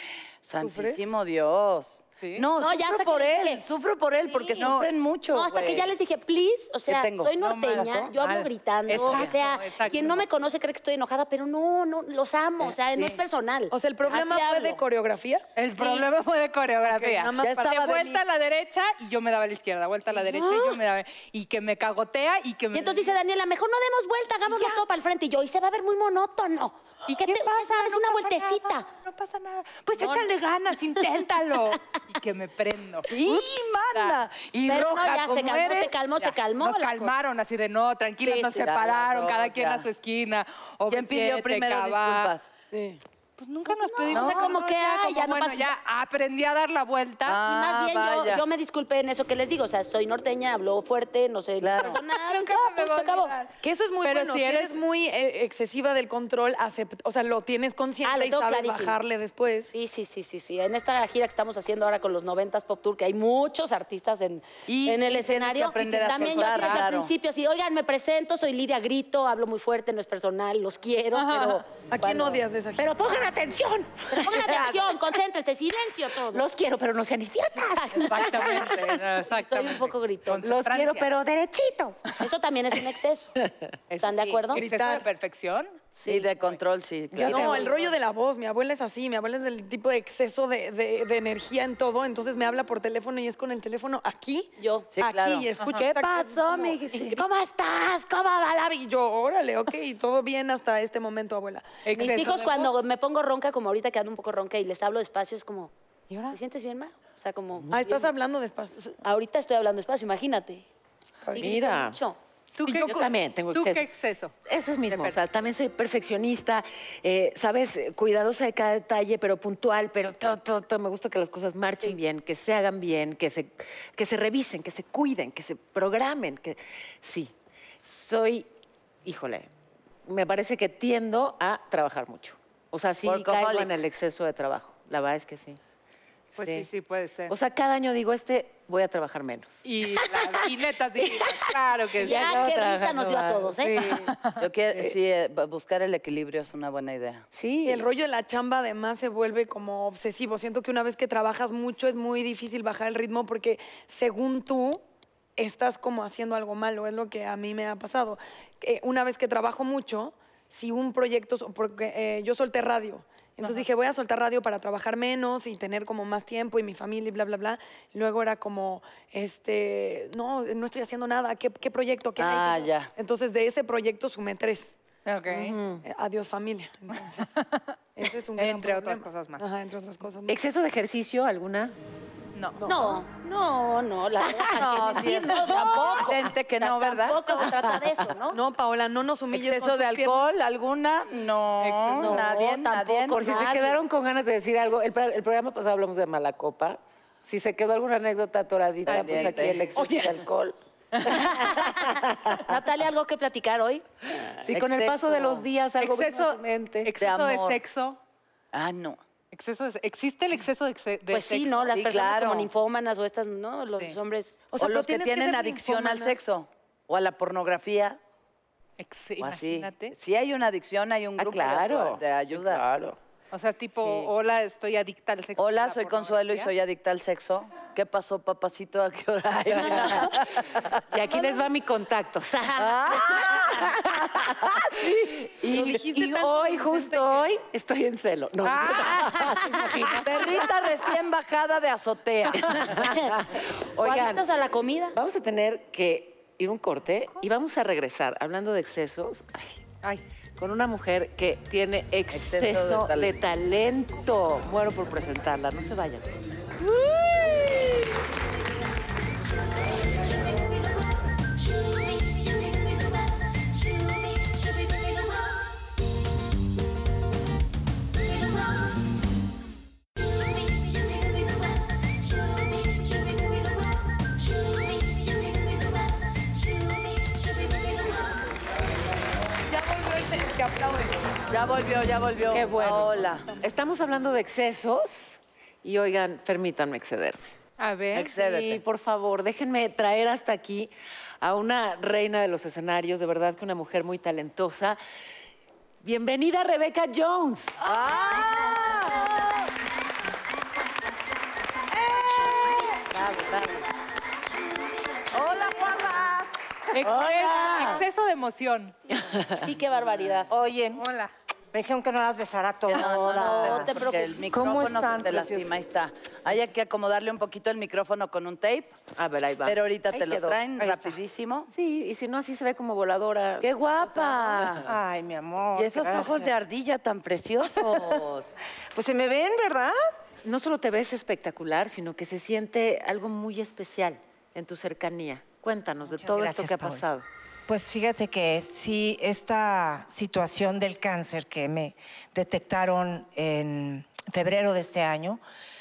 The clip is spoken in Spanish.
santísimo Dios. ¿Sí? No, No, sufro ya hasta que por le él, dije. sufro por él, porque Sí. sufren mucho. no, hasta que ya güey. les dije, please, o sea, tengo? soy No, norteña, mala, yo hablo mala. gritando, o Ah, Exacto, sea, exacto. quien no me conoce cree que estoy enojada, pero no, no, los amo, o sea, no es personal. O sea, el problema Así fue hablo. de coreografía. El problema fue de Ok, coreografía. nada más Ya para- estaba de de vuelta mí. a la derecha y yo me daba a la izquierda, vuelta a la derecha y yo me daba. Y que me cagotea y que me. Y entonces dice Daniela, mejor no demos vuelta, hagámoslo todo para el frente. Y yo, y se va a ver muy monótono. ¿Y ¿Qué qué te- qué pasa? sabes? No una pasa vueltecita. nada, no pasa nada. Pues No, no. échale ganas, inténtalo. y que me prendo. ¡Y manda! Y Pero no, roja ya como se calmó, eres. se calmó, Ya, se calmó. Nos la cosa. calmaron así de no, tranquilas, Sí, nos sí, ya, separaron, ya, cada ya. quien a su esquina. ¿Quién pidió OV7, primero Cabá. disculpas? Sí. pues nunca nos no, pedimos. o sea, perdón, como que, ya, ay, ya no bueno, pasa- ya aprendí a dar la vuelta. Ah, y más bien vaya. yo, yo me disculpe en eso que les digo. O sea, soy norteña, hablo fuerte, no sé, Claro. personal, Nunca ya, se me punto, va se a acabó. olvidar. Que eso es muy Pero bueno. si Si eres eres- muy eh, excesiva del control, acept- o sea, lo tienes consciente Ah, lo y tengo sabes clarísimo. bajarle después. Sí, sí, sí, sí, sí. En esta gira que estamos haciendo ahora con los 90s Pop Tour, que hay muchos artistas en, Y en sí tienes el que escenario. aprender a También yo soltar, siento al claro. principio así, oigan, me presento, soy Lidia Grito, hablo muy fuerte, no es personal, los quiero, Ajá. pero... ¿A quién bueno, odias de esa gente? Pero pongan atención. Pero pongan atención, concéntrense, silencio todos. Los quiero, pero no sean idiotas. Exactamente, exactamente. Soy un poco gritón. Los Concentrancia. quiero, pero derechitos. Eso también es un exceso. ¿Están de Sí, acuerdo? ¿exceso de Gritar. perfección? Sí, de control, sí. claro. No, el rollo de la voz. Mi abuela es así. Mi abuela es del tipo de exceso de, de- de energía en todo. Entonces me habla por teléfono y es con el teléfono aquí. Yo. Sí, aquí claro. y escucho. Ajá. ¿Qué pasó, mi ¿Cómo estás? ¿Cómo va la vida? Y yo, órale, ok. Y todo bien hasta este momento, abuela. Mis Exceso hijos de cuando voz. me pongo ronca, como ahorita que ando un poco ronca y les hablo despacio, es como, ¿te sientes bien, ma? O sea, como... Ah, estás bien. hablando despacio. Ahorita estoy hablando despacio, imagínate. Sí, grito Mira. mucho. ¿Tú Y qué- yo co- también tengo ¿Tú qué exceso. exceso? Eso es mismo. O sea, también soy perfeccionista, eh, sabes, Eh, cuidadosa de cada detalle, pero puntual, pero to, to, to. me gusta que las cosas marchen bien, que se hagan bien, que se, que se revisen, que se cuiden, que se programen. Que... Sí, soy, híjole, me parece que tiendo a trabajar mucho. O sea, sí caigo Workaholic. en el exceso de trabajo. La verdad es que sí. Pues sí, sí, puede ser. O sea, cada año digo, este voy a trabajar menos. y las y netas divinas, claro que sí. Ya, acabo qué risa trabajando nos dio a más, todos, ¿eh? Yo quiero, sí, eh, bu- buscar el equilibrio es una buena idea. Sí. Y el rollo de la chamba además se vuelve como obsesivo. Siento que una vez que trabajas mucho es muy difícil bajar el ritmo porque según tú estás como haciendo algo malo, es lo que a mí me ha pasado. Eh, una vez que trabajo mucho, si un proyecto, so- porque eh, yo solté radio, entonces dije voy a soltar radio para trabajar menos y tener como más tiempo y mi familia y bla, bla, bla. Luego era como, este, no, no estoy haciendo nada, ¿qué, qué proyecto? ¿Qué hay? Ah, ya. Entonces de ese proyecto sumé tres. Ok. Ujú. Eh, Adiós familia. Entonces, ese es un gran Entre otras problema. cosas más. Ajá, entre otras cosas más. ¿Exceso de ejercicio alguna? No. No, no, no, la verdad. No, sí, es tampoco. evidente que no, ¿verdad? Tampoco se trata de eso, ¿no? No, Paola, no nos humilles. ¿Exceso con de tus piernas. alcohol alguna? No, Exceso. nadie, No, nadie. tampoco. Por si se Nadie. quedaron con ganas de decir algo, el, pra- el programa pasado hablamos de mala copa. Si se quedó alguna anécdota atoradita, pues Pendiente. aquí el exceso de alcohol. Natalia, algo que platicar hoy. Si con el paso de los Exceso. días algo vino a Exceso, su mente. exceso de, amor. sexo. Ah, no. Exceso de- ¿Existe el exceso de, exce- de Pues sí, sexo? ¿no? Las Sí, personas como claro. ninfómanas o estas, ¿no? Los Sí. hombres. O, sea, pero los que tienes que tienen ser adicción al ninfómana. sexo o a la pornografía Ex- o así. imagínate. Si hay una adicción, hay un Ah, grupo de- claro. de ayuda. Claro. O sea, tipo, Sí. hola, estoy adicta al sexo. Hola, la soy Consuelo y soy pornografía. adicta al sexo. ¿Qué pasó, papacito? ¿A qué hora era? Y aquí les va mi contacto. Ah. Y, Lo dijiste y tan hoy, convincente justo que- hoy, estoy en celo. No, Ah. Perrita recién bajada de azotea. oigan, Adictos a la comida. vamos a tener que ir un corte y vamos a regresar hablando de excesos. ay, Ay, con una mujer que tiene exceso, de de, talento. Muero por presentarla, no se vayan. Ya volvió el te- que aplaude. Ya volvió, ya volvió. Qué bueno. Hola. Estamos hablando de excesos y oigan, permítanme excederme. a ver. Ex- Excédete. Y por favor, déjenme traer hasta aquí a una reina de los escenarios, de verdad que una mujer muy talentosa. Bienvenida Rebeca Jones. Ah. Hola, guapas. Exceso, Hola. exceso de emoción. Sí, qué barbaridad. Oye, Hola. me dijeron que no las besara Que todas. No, no, no, te porque el preocupes. ¿Cómo micrófono están, se te lastima, ahí está. Hay que acomodarle un poquito el micrófono con un tape, A ver, ahí va. pero ahorita Ahí te lo quedó. traen Ahí está. rapidísimo. Sí, y si no, así se ve como voladora. ¡Qué guapa! Ay, mi amor. Y esos gracias. ojos de ardilla tan preciosos. Pues se me ven, ¿verdad? No solo te ves espectacular, sino que se siente algo muy especial en tu cercanía. Cuéntanos de todo esto gracias, que ha Paola. pasado. Pues fíjate que sí, esta situación del cáncer que me detectaron en febrero de este año,